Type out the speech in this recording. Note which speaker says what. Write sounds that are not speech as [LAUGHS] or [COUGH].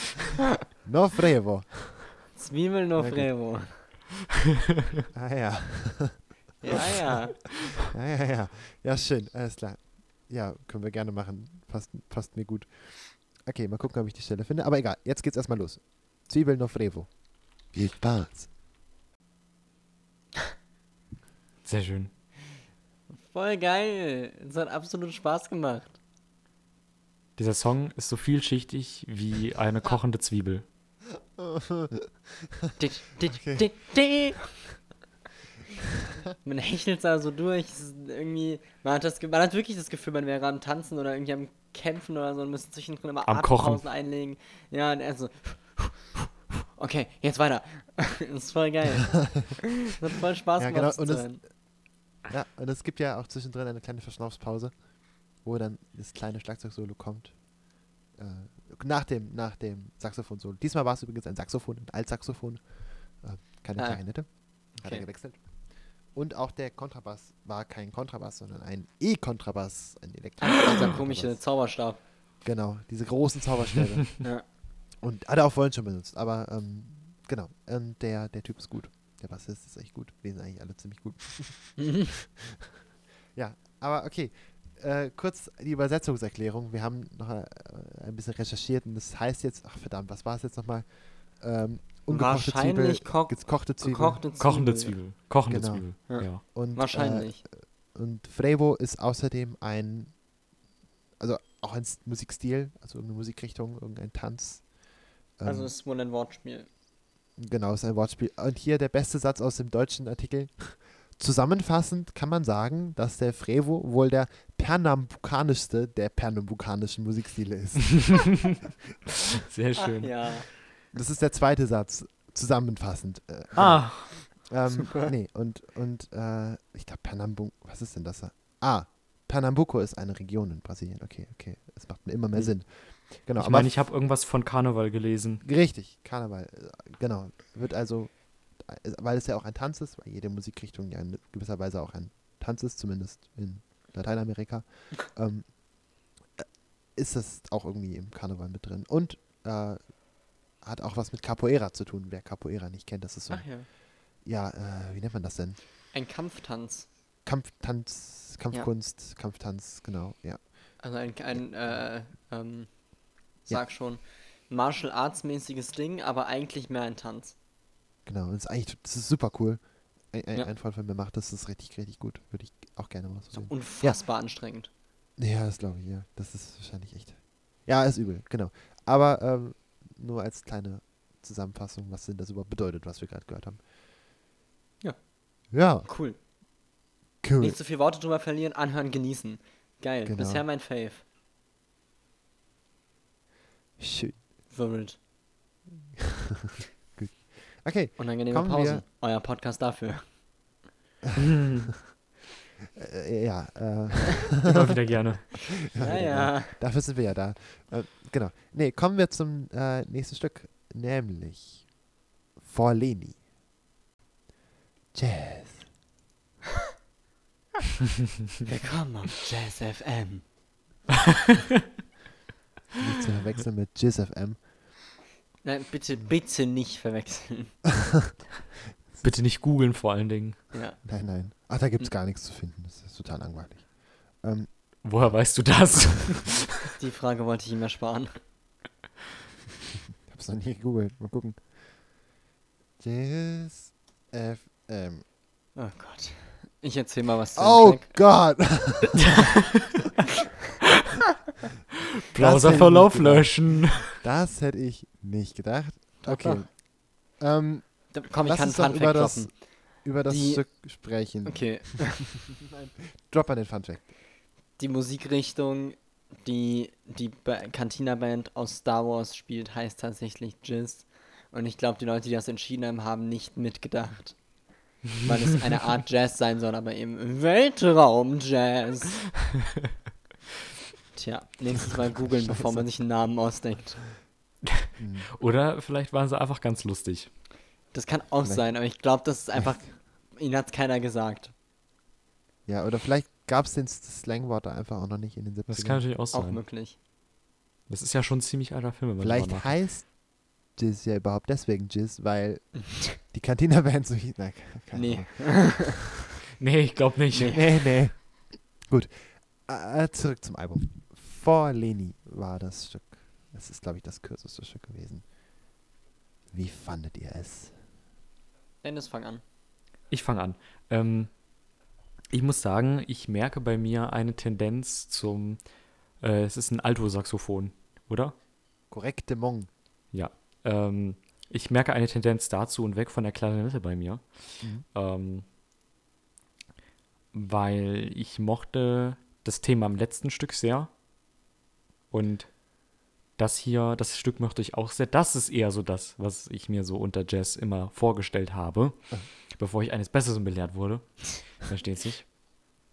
Speaker 1: no Frevo.
Speaker 2: Zwiebel no
Speaker 1: Ja,
Speaker 2: frevo.
Speaker 1: Ah ja.
Speaker 2: Ja, ja.
Speaker 1: Ja, ja, ja. Ja, schön, alles klar. Ja, können wir gerne machen. Passt, passt mir gut. Okay, mal gucken, ob ich die Stelle finde. Aber egal, jetzt geht's erstmal los. Zwiebeln auf Revo.
Speaker 3: Viel Spaß.
Speaker 4: Sehr schön.
Speaker 2: Voll geil. Es hat absolut Spaß gemacht.
Speaker 4: Dieser Song ist so vielschichtig wie eine kochende Zwiebel. [LAUGHS]
Speaker 2: Man hechelt da so durch. Irgendwie, man, hat das, man hat wirklich das Gefühl, man wäre am Tanzen oder irgendwie am Kämpfen oder so und müsste zwischendrin immer
Speaker 4: Am Kochen.
Speaker 2: Atempausen einlegen. Ja, und er so. Okay, jetzt weiter. [LAUGHS] das ist voll geil. [LAUGHS] Das hat voll Spaß
Speaker 1: Ja,
Speaker 2: gemacht
Speaker 1: genau, und
Speaker 2: zu
Speaker 1: das-
Speaker 2: hören.
Speaker 1: Ja, und es gibt ja auch zwischendrin eine kleine Verschnaufspause, wo dann das kleine Schlagzeugsolo kommt. Äh, nach dem, nach dem Saxophon-Solo. Diesmal war es übrigens ein Saxophon, ein Altsaxophon. Äh, keine
Speaker 2: Ah.
Speaker 1: Klarinette. Hat er
Speaker 2: Okay.
Speaker 1: gewechselt. Und auch der Kontrabass war kein Kontrabass, sondern ein E-Kontrabass, ein [COUGHS] elektrischer
Speaker 2: Dieser komische. Zauberstab.
Speaker 1: Genau, diese großen Zauberstäbe. [LAUGHS]
Speaker 2: Ja.
Speaker 1: Und hat er auch vorhin schon benutzt, aber ähm, genau, und der, der Typ ist gut. Der Bassist ist echt gut. Wir sind eigentlich alle ziemlich gut. [LAUGHS] ja, aber okay. Äh, kurz die Übersetzungserklärung. Wir haben noch äh, ein bisschen recherchiert und das heißt jetzt, ach verdammt, was war es jetzt nochmal? Ähm, ungekochte
Speaker 2: Wahrscheinlich
Speaker 1: Zwiebel,
Speaker 2: koch-
Speaker 1: gekochte Zwiebel.
Speaker 2: Gekochte Zwiebel.
Speaker 4: Kochende Zwiebel. Kochende
Speaker 1: Genau.
Speaker 4: Zwiebel.
Speaker 2: Ja.
Speaker 4: Ja.
Speaker 1: Und,
Speaker 2: Wahrscheinlich.
Speaker 1: Äh, und Frevo ist außerdem ein, also auch ein Musikstil, also irgendeine Musikrichtung, irgendein Tanz. Ähm,
Speaker 2: also es ist wohl ein Wortspiel.
Speaker 1: Genau, ist ein Wortspiel. Und hier der beste Satz aus dem deutschen Artikel. [LAUGHS] Zusammenfassend kann man sagen, dass der Frevo wohl der pernambukanischste der pernambukanischen Musikstile ist. [LAUGHS]
Speaker 4: Sehr
Speaker 2: Ach,
Speaker 4: schön.
Speaker 2: ja.
Speaker 1: Das ist der zweite Satz. Zusammenfassend. Äh,
Speaker 4: Ah,
Speaker 1: ähm, nee, und, und äh, ich glaube Pernambuco, was ist denn das? da? Ah, Pernambuco ist eine Region in Brasilien. Okay, okay. Das macht mir immer mehr Sinn. Genau,
Speaker 4: ich meine, ich habe irgendwas von Karneval gelesen.
Speaker 1: Richtig, Karneval. äh, Genau. Wird also, äh, weil es ja auch ein Tanz ist, weil jede Musikrichtung ja in gewisser Weise auch ein Tanz ist, zumindest in Lateinamerika, [LAUGHS] ähm, äh, ist das auch irgendwie im Karneval mit drin. Und äh, hat auch was mit Capoeira zu tun. Wer Capoeira nicht kennt, das ist so,
Speaker 2: Ach ja.
Speaker 1: ja, äh, wie nennt man das denn?
Speaker 2: Ein Kampftanz.
Speaker 1: Kampftanz, Kampfkunst, Kampftanz, genau, ja.
Speaker 2: Also ein, ein äh, ähm, sag schon, Martial Arts mäßiges Ding, aber eigentlich mehr ein Tanz.
Speaker 1: Genau, und das ist eigentlich, das ist super cool. Ein, ein,
Speaker 2: Ja.
Speaker 1: ein Freund von mir macht das, das ist richtig, richtig gut. Würde ich auch gerne mal so sehen.
Speaker 2: unfassbar anstrengend.
Speaker 1: Ja, das glaube ich, ja. Das ist wahrscheinlich echt. Ja, ist übel, genau. Aber ähm, nur als kleine Zusammenfassung, was denn das überhaupt bedeutet, was wir gerade gehört haben.
Speaker 2: Ja.
Speaker 1: Ja,
Speaker 2: Cool.
Speaker 1: cool.
Speaker 2: Nicht so viele Worte drüber verlieren, anhören, genießen. Geil.
Speaker 1: Genau.
Speaker 2: Bisher mein Fave.
Speaker 1: Schön.
Speaker 2: Wirbelt. [LAUGHS]
Speaker 1: Okay,
Speaker 2: Unangenehme
Speaker 1: Kommen
Speaker 2: Pausen.
Speaker 1: wir-
Speaker 2: Euer Podcast dafür. [LAUGHS]
Speaker 1: äh, ja, äh,
Speaker 4: Immer wieder gerne.
Speaker 2: Ja, ja.
Speaker 1: dafür sind wir ja da. Äh, genau. Nee, kommen wir zum äh, nächsten Stück, nämlich Forleni. Jazz. [LAUGHS]
Speaker 2: Willkommen auf Jazz FM.
Speaker 1: Nicht zu verwechseln mit Jizz FM.
Speaker 2: Nein, bitte, bitte nicht verwechseln. [LAUGHS]
Speaker 4: Bitte nicht googeln vor allen Dingen.
Speaker 2: Ja.
Speaker 1: Nein, nein. Ach, da gibt es gar nichts zu finden. Das ist total langweilig. Ähm,
Speaker 4: Woher weißt du das? [LAUGHS]
Speaker 2: Die Frage wollte ich ihm ersparen.
Speaker 1: ich hab's noch nie gegoogelt. Mal gucken. Jazz FM.
Speaker 2: Oh Gott. Ich erzähl mal was zu
Speaker 1: Oh. Gott! [LAUGHS]
Speaker 4: Browserverlauf löschen. [LAUGHS]
Speaker 1: Das hätte ich nicht gedacht. Okay. Ähm,
Speaker 2: Da- Komm, ich
Speaker 1: lass
Speaker 2: kann
Speaker 1: uns doch
Speaker 2: Funfact
Speaker 1: über das,
Speaker 2: droppen.
Speaker 1: über das
Speaker 2: Die-
Speaker 1: Stück sprechen.
Speaker 2: Okay. [LAUGHS]
Speaker 1: Drop mal den Funfact.
Speaker 2: Die Musikrichtung, die die Ba- Cantina-Band aus Star Wars spielt, heißt tatsächlich Jizz. Und ich glaube, die Leute, die das entschieden haben, haben nicht mitgedacht. Weil es eine Art [LAUGHS] Jazz sein soll, aber eben Weltraum-Jazz. Tja, nächstes Mal googeln, [LAUGHS] bevor man sich einen Namen ausdenkt. [LAUGHS]
Speaker 4: Oder vielleicht waren sie einfach ganz lustig.
Speaker 2: Das kann auch
Speaker 1: Vielleicht-
Speaker 2: sein, aber ich glaube, das ist einfach. [LAUGHS] Ihnen hat keiner gesagt.
Speaker 1: Ja, oder vielleicht gab es den Slangwort da einfach auch noch nicht in den 70ern.
Speaker 4: Das kann natürlich auch
Speaker 2: Auch
Speaker 4: sein.
Speaker 2: möglich.
Speaker 4: Das ist ja schon ein ziemlich alter Film,
Speaker 1: Vielleicht heißt Jizz ja überhaupt deswegen Jizz, weil die Cantina Band so hieß. Na, keine
Speaker 2: Nee.
Speaker 4: Nee, ich glaube nicht.
Speaker 1: Nee, nee. Gut. Äh, zurück zum Album. Vor Leni war das Stück. Das ist, glaube ich, das kürzeste Stück gewesen. Wie fandet ihr es?
Speaker 2: Dennis, fang an.
Speaker 4: Ich fange an. Ähm, ich muss sagen, ich merke bei mir eine Tendenz zum. Äh, es ist ein Alto-Saxophon, oder?
Speaker 1: Korrekte Mong.
Speaker 4: Ja. Ähm, ich merke eine Tendenz dazu und weg von der Klarinette bei mir.
Speaker 1: Mhm.
Speaker 4: Ähm, weil ich mochte das Thema im letzten Stück sehr. Und das hier, das Stück mochte ich auch sehr. Das ist eher so das, was ich mir so unter Jazz immer vorgestellt habe, bevor ich eines Besseren belehrt wurde. Versteht sich.